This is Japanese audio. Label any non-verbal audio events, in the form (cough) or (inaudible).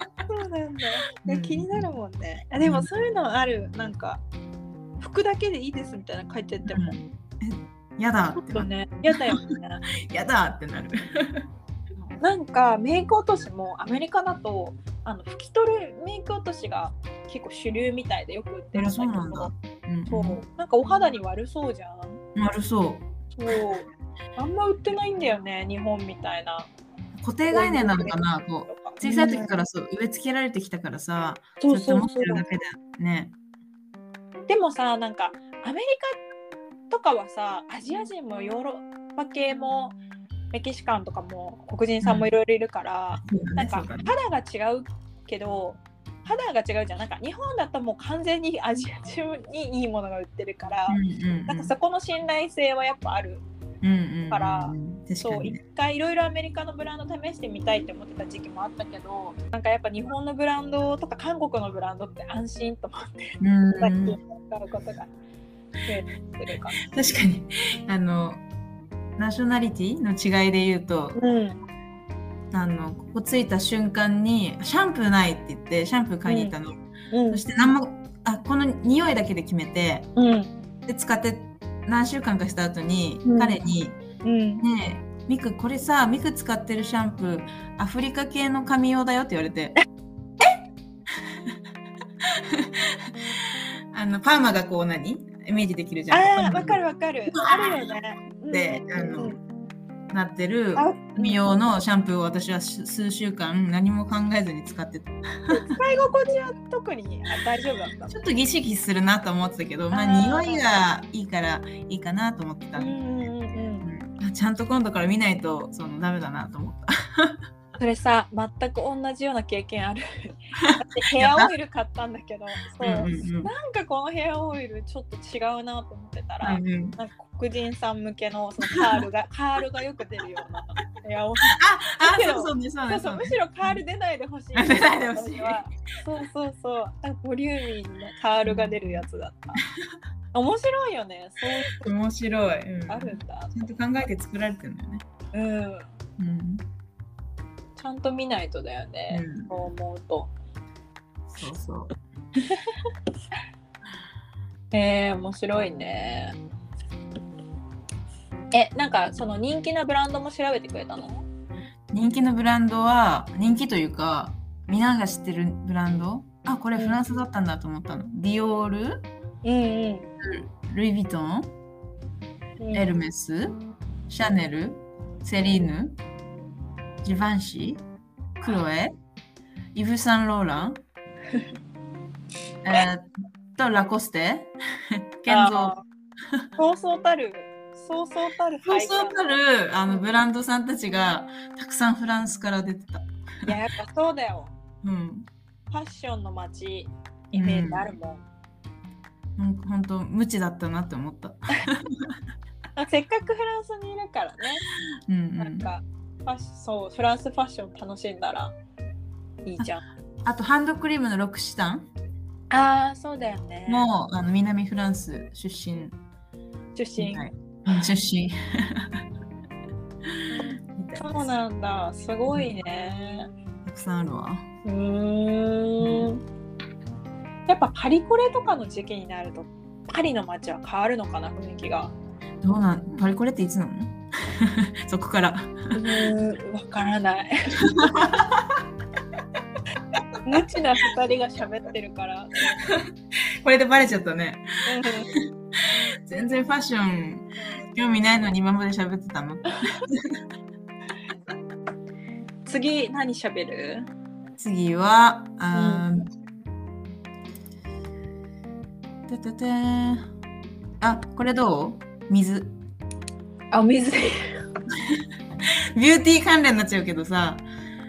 そうなんだうでん気になるもんねあでもそういうのあるなんか服だけでいいですみたいな書いてっても、うちん (laughs) えやだょっってとなねる。嫌だよね (laughs) やだってなる。なんかメイク落としもアメリカだとあの拭き取るメイク落としが結構主流みたいでよく売ってるんだけどあそうなんだうんそうなんかお肌に悪そうじゃん悪そう。そう (laughs) あんま売ってないんだよね日本みたいな固定概念なのかなこうう小さい時からそう植え付けられてきたからさ、そうずっとそう持っそてるだうけでね。でもさなんかアメリカとかはさアジア人もヨーロッパ系もメキシカンとかも黒人さんもいろいろいるから、そうだなんねかそうだね肌が違うけど肌が違うじゃんなんか日本だともう完全にアジア中にいいものが売ってるから、うんうんうんなんかそこの信頼性はやっぱある、うんうんうんから確そかうに一ね回いろいろアメリカのブランド試してみたいって思ってた時期もあったけどなんかやっぱ日本のブランドとか韓国のブランドって安心と思ってうん最近使うことが増えてるか確かにあのナショナリティの違いで言うと、な。うんあのここ着いた瞬間にシャンプーないって言ってシャンプー買いに行ったの、うんそして何もあこの匂いだけで決めてうんで使って何週間かした後に、うん彼にうん「ねえミクこれさミク使ってるシャンプーアフリカ系の髪用だよ」って言われて「え (laughs) ああのパーマがこう何イメージできるじゃん。ああ、わかるわかる。あるよね。うんであのうんなってるあ美容のシャンプーを私はし数週間何も考えずに使ってた使い心地は特にあ大丈夫だったちょっとギシギシするなと思ってたけどまああー匂いがいいからいいかなと思ってた、ううんんうんうんうんあちゃんと今度から見ないとそのダメだなと思ったそれさ全く同じような経験ある私ヘアオイル買ったんだけどそう、うんうんうんなんかこのヘアオイルちょっと違うなと思ってたら、うんうんなんか黒人さん向けのそのカールがカールがよく出るようなヘアオイあだけどあそうそうねそうルそうねそそううむねしろカール出ないでほしい出ないでほし私いはそうそうそうなんかボリューミーなカールが出るやつだっ (laughs) た面白いよねそういう面白い、うんのあるんだちゃんと考えて作られてるんだよねうんうん、ちゃんと見ないとだよね、うんそう思うとそうそうえー、面白いね。え、なんかその人気なブランドも調べてくれたの人気のブランドは人気というか皆が知ってるブランドあこれフランスだったんだと思ったのディオールうんうん。ルイ・ヴィトンエルメス、シャネル、セリーヌ、ジバンシー、クロエ、イヴ・サンローラ (laughs) ン、えーっと、ラコス (laughs) テ、ケンゾー。あー。そうそうたる、そうそうたるそう配そうたるあのブランドさんたちがたくさんフランスから出てた。いや、やっぱそうだよ。うん。ファッションの街、イメージあるもん。なんか本当無知だったなって思った。なんかせっかくフランスにいるからね、うんなんうん。かファッシそうフランスファッション楽しんだらいいじゃん。あとハンドクリームのロクシタンああー、そうだよね。もあの南フランス出身出身。はいうん (laughs) 出身。そうなんだ、すごいね。たくさんあるわ。うーんやっぱパリコレとかの時期になるとパリの街は変わるのかな雰囲気 (laughs) が。どうなんパリコレっていつなの (laughs) そこから。うーんわから (laughs) ない。無知な2人が喋ってるから。これでバレちゃったね。うん全然ファッション興味ないのに今まで喋ってたの。次何喋る次は、あーてててーあ、これどう水。あ、お水。ビューティー関連になっちゃうけどさ、